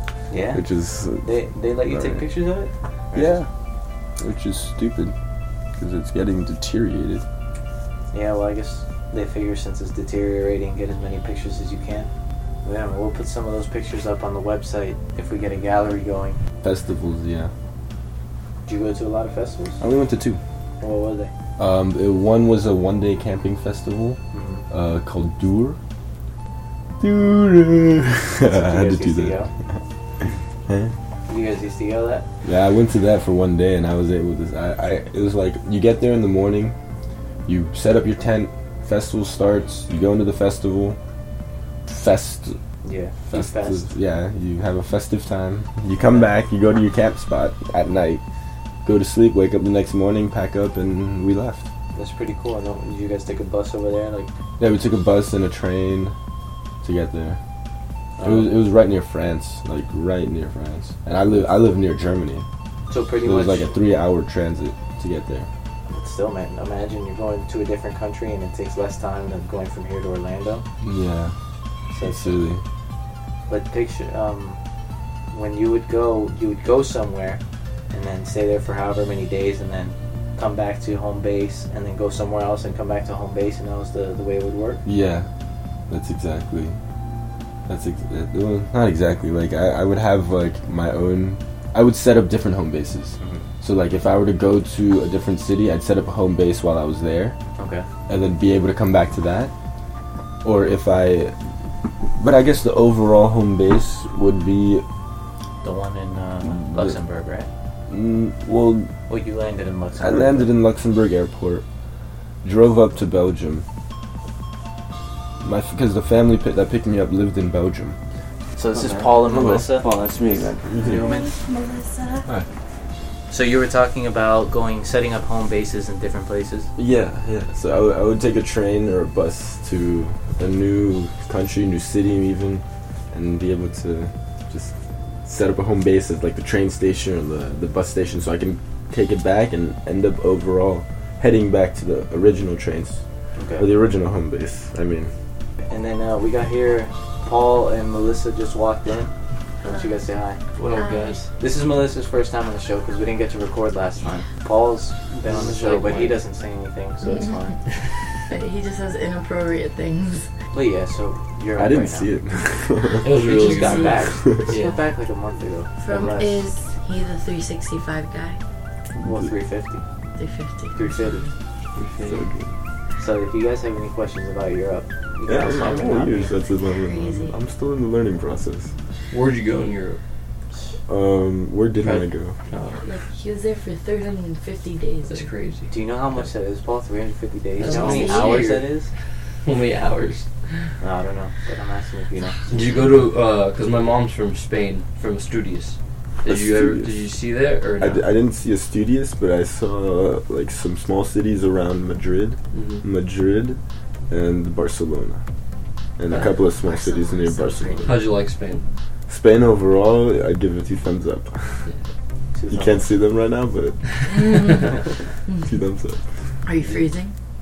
Yeah. which is uh, They they let you take Alright. pictures of it? yeah, which is stupid because it's getting deteriorated. Yeah. Well, I guess they figure since it's deteriorating, get as many pictures as you can. Yeah, we'll put some of those pictures up on the website if we get a gallery going. Festivals, yeah. Did you go to a lot of festivals? I only went to two. Or what were they? Um, it- one was a one day camping festival Mhm. uh, called Dur. Dur. I had to Did do you guys used to that. Huh? go? You guys used to go that? Yeah, I went to that for one day, and I was able to. I, I it was like you get there in the morning, you set up your tent, festival starts, you go into the festival, fest, Yeah. festive, Fest. yeah, you have a festive time. You come back, you go to your camp spot at night, go to sleep, wake up the next morning, pack up, and we left. That's pretty cool. I know. Did you guys take a bus over there? Like, Yeah, we took a bus and a train to get there. It um, was it was right near France, like right near France, and I live I live near Germany. so pretty It was much. like a three hour transit to get there. Still, man, imagine you're going to a different country and it takes less time than going from here to Orlando. Yeah, So that's it's, silly. but picture um, when you would go, you would go somewhere and then stay there for however many days and then come back to home base and then go somewhere else and come back to home base and that was the, the way it would work. Yeah, that's exactly. That's ex- uh, well, not exactly. Like I, I would have like my own. I would set up different home bases. Mm-hmm. So like if I were to go to a different city, I'd set up a home base while I was there, Okay. and then be able to come back to that. Or if I, but I guess the overall home base would be The one in uh, Mm, Luxembourg, right? mm, well. Well, you landed in I Luxembourg. landed in Luxembourg Airport, drove up to Belgium. My because the family pi- that picked me up lived in Belgium. So this is Okay. Paul and Hello. Melissa. Paul, that's me again. Newman. Melissa. So you were talking about going, setting up home bases in different places. Yeah, yeah. So I would- I would take a train or a bus to a new country, new city, even, and be able to just set up a home base at like the train station or the, the bus station so I can take it back and end up overall heading back to the original trains or the original home base. I mean, And then uh, we got here. Paul and Melissa just walked in. Why don't you guys say hi? What up, Hi. guys? This is Melissa's first time on the show because we didn't get to record last time. Paul's been on the show, but he doesn't say anything, so Mm-hmm. it's fine. He just says inappropriate things. But yeah, so you're. I up didn't right see now. it. was really just got good. back. Just Yeah. got back like a month ago. From Unless- is he the 365 guy? well, 350, 350. 350. So good. So if you guys have any questions about Europe, you Yeah, guys I'm, let me I'm know. all ears. That's the Crazy. learning. I'm still in the learning process. Where'd you go in Europe? Um, where did I go? Oh, Like he was there for 350 days. that's crazy. Do you know how much that is, Paul? 350 days. That's you know how many almost a hours year. that is? How many hours? No, I don't know, but I'm asking if you know. Did you go to? uh 'cause my mom's from Spain, from Asturias. Did you ever? Asturias. Did you see that or I, not? d- I didn't see Asturias, but I saw like some small cities around Madrid, Mhm. Madrid, and Barcelona, and a Uh, couple of small cities near Barcelona. Barcelona. How'd you like Spain? Spain overall, I give it two thumbs up. you can't see them right now, but Mm. two thumbs up. Are you freezing?